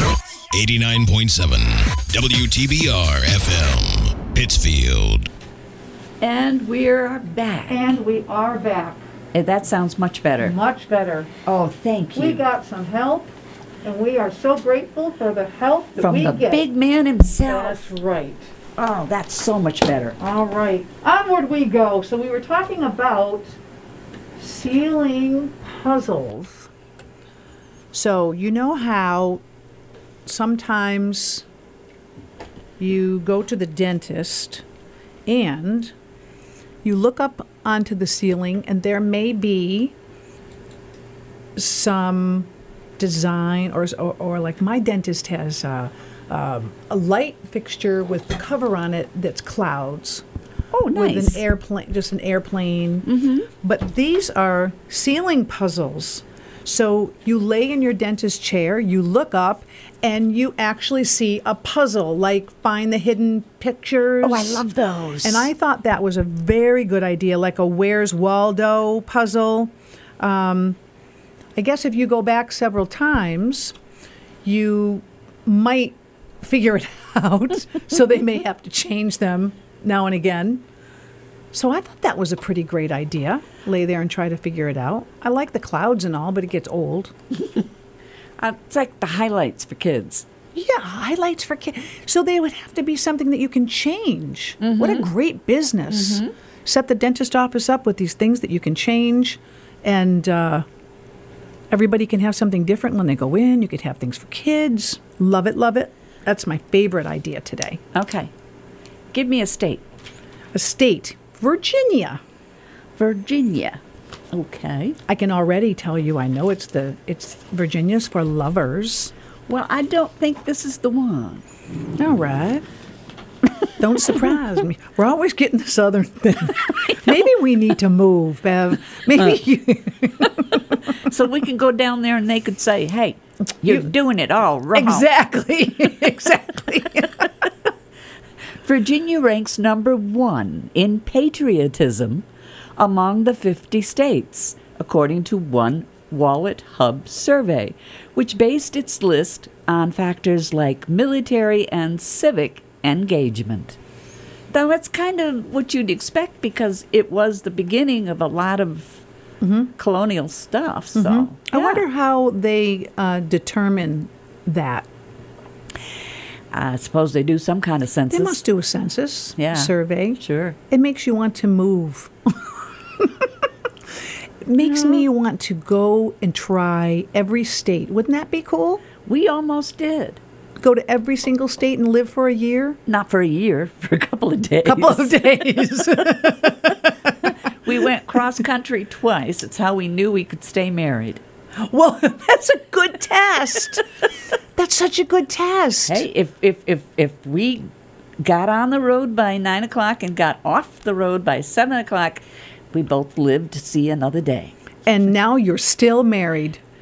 89.7 WTBR FM, Pittsfield. And we're back. And we are back. Eh, That sounds much better. Much better. Oh, thank We you. got some help and we are so grateful for the help that From we the get. big man himself. That's right. Oh, that's so much better. All right, onward we go. So we were talking about ceiling puzzles. So you know how sometimes you go to the dentist and you look up onto the ceiling and there may be some design or, or, or like my dentist has uh, um, a light fixture with the cover on it that's clouds Oh, with nice. Mm-hmm. an airplane, just an airplane. But these are ceiling puzzles. So you lay in your dentist chair, you look up, and you actually see a puzzle, like find the hidden pictures. Oh, I love those. And I thought that was a very good idea, like a Where's Waldo puzzle. Um, I guess if you go back several times, you might figure it out. so they may have to change them now and again. So I thought that was a pretty great idea. Lay there and try to figure it out. I like the clouds and all, but it gets old. Uh, it's like the highlights for kids. Yeah, highlights for kids. So they would have to be something that you can change. What a great business. Set the dentist office up with these things that you can change, and uh, everybody can have something different when they go in. You could have things for kids. Love it, love it. That's my favorite idea today. Okay. Give me a state. A state, Virginia. Virginia. Okay. I can already tell you I know it's the it's Virginia's for lovers. Well, I don't think this is the one. All right. Don't surprise me. We're always getting the southern thing. Maybe we need to move, Bev. Maybe you, So we can go down there and they could say, hey, you're doing it all wrong. exactly, exactly. Virginia ranks number one in patriotism among the 50 states, according to one Wallet Hub survey, which based its list on factors like military and civic engagement. Now, that's kind of what you'd expect because it was the beginning of a lot of colonial stuff. So, Mm-hmm. I yeah. wonder how they uh, determine that. I suppose they do some kind of They census. must eh? do a census Yeah. survey. Sure. It makes you want to move. it makes me want to go and try every state. Wouldn't that be cool? We almost did. Go to every single state and live for a year? Not for a year, for a couple of days. Couple of days. We went cross country twice. It's how we knew we could stay married. well, that's a good test. That's such a good test. Hey, if if if if we got on the road by nine o'clock and got off the road by seven o'clock, we both lived to see another day. And now you're still married.